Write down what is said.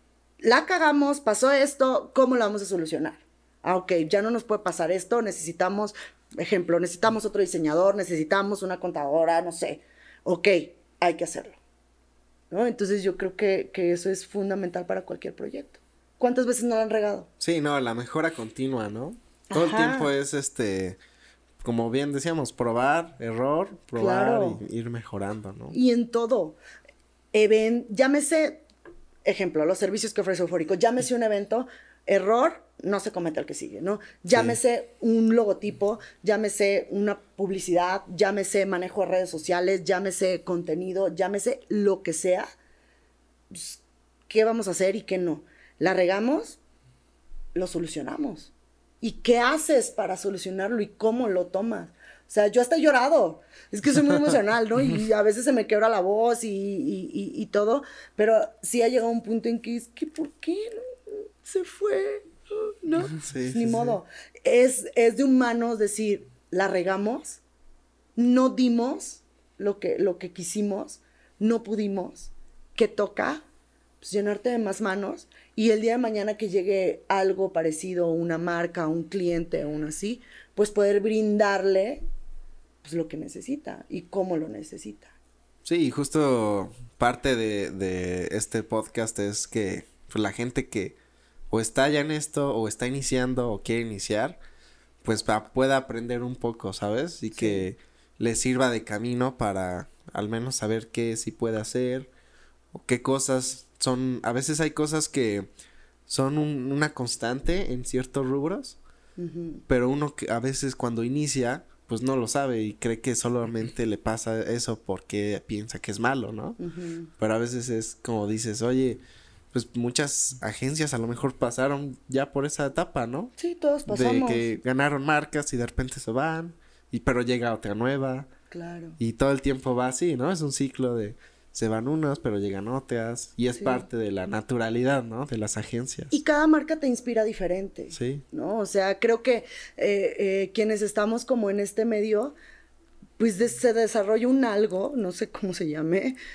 La cagamos, pasó esto, ¿cómo lo vamos a solucionar? Ah, ok, ya no nos puede pasar esto, necesitamos, ejemplo, necesitamos otro diseñador, necesitamos una contadora, no sé. Ok, hay que hacerlo. ¿No? Entonces yo creo que, eso es fundamental para cualquier proyecto. ¿Cuántas veces no lo han regado? Sí, no, la mejora continua, ¿no? Todo el tiempo es este, como bien decíamos, probar, error, probar y ir mejorando, ¿no? Y en todo. Even, llámese ejemplo, los servicios que ofrece Eufórico, llámese un evento, error, no se comete el que sigue, ¿no? Llámese un logotipo, llámese una publicidad, llámese manejo de redes sociales, llámese contenido, llámese lo que sea. Pues, ¿Qué vamos a hacer y qué no? ¿La regamos? Lo solucionamos. ¿Y qué haces para solucionarlo y cómo lo tomas? O sea, yo hasta he llorado. Es que soy muy emocional, ¿no? Y a veces se me quebra la voz y, y, y, todo. Pero sí ha llegado un punto en que es que, ¿por qué se fue? ¿No? Sí, Ni modo. Es, es de humanos decir, la regamos, no dimos lo que, lo que quisimos, no pudimos. ¿Qué toca? Pues llenarte de más manos y el día de mañana que llegue algo parecido, una marca, un cliente, aún así, pues poder brindarle pues, lo que necesita y cómo lo necesita. Sí, justo parte de, este podcast es que pues, la gente que o está ya en esto o está iniciando o quiere iniciar, pues pueda aprender un poco, ¿sabes? Y que le sirva de camino para al menos saber qué sí puede hacer o qué cosas son, a veces hay cosas que son una constante en ciertos rubros, pero uno que a veces cuando inicia pues no lo sabe y cree que solamente le pasa eso porque piensa que es malo, ¿no? Pero a veces es como dices, oye, pues muchas agencias a lo mejor pasaron ya por esa etapa, ¿no? Sí, todos pasamos. De que ganaron marcas y de repente se van, y pero llega otra nueva. Claro. Y todo el tiempo va así, ¿no? Es un ciclo de se van unas, pero llegan otras. Y es parte de la naturalidad, ¿no? De las agencias. Y cada marca te inspira diferente. Sí. ¿No? O sea, creo que eh, eh, quienes estamos como en este medio, pues se desarrolla un algo, no sé cómo se llame,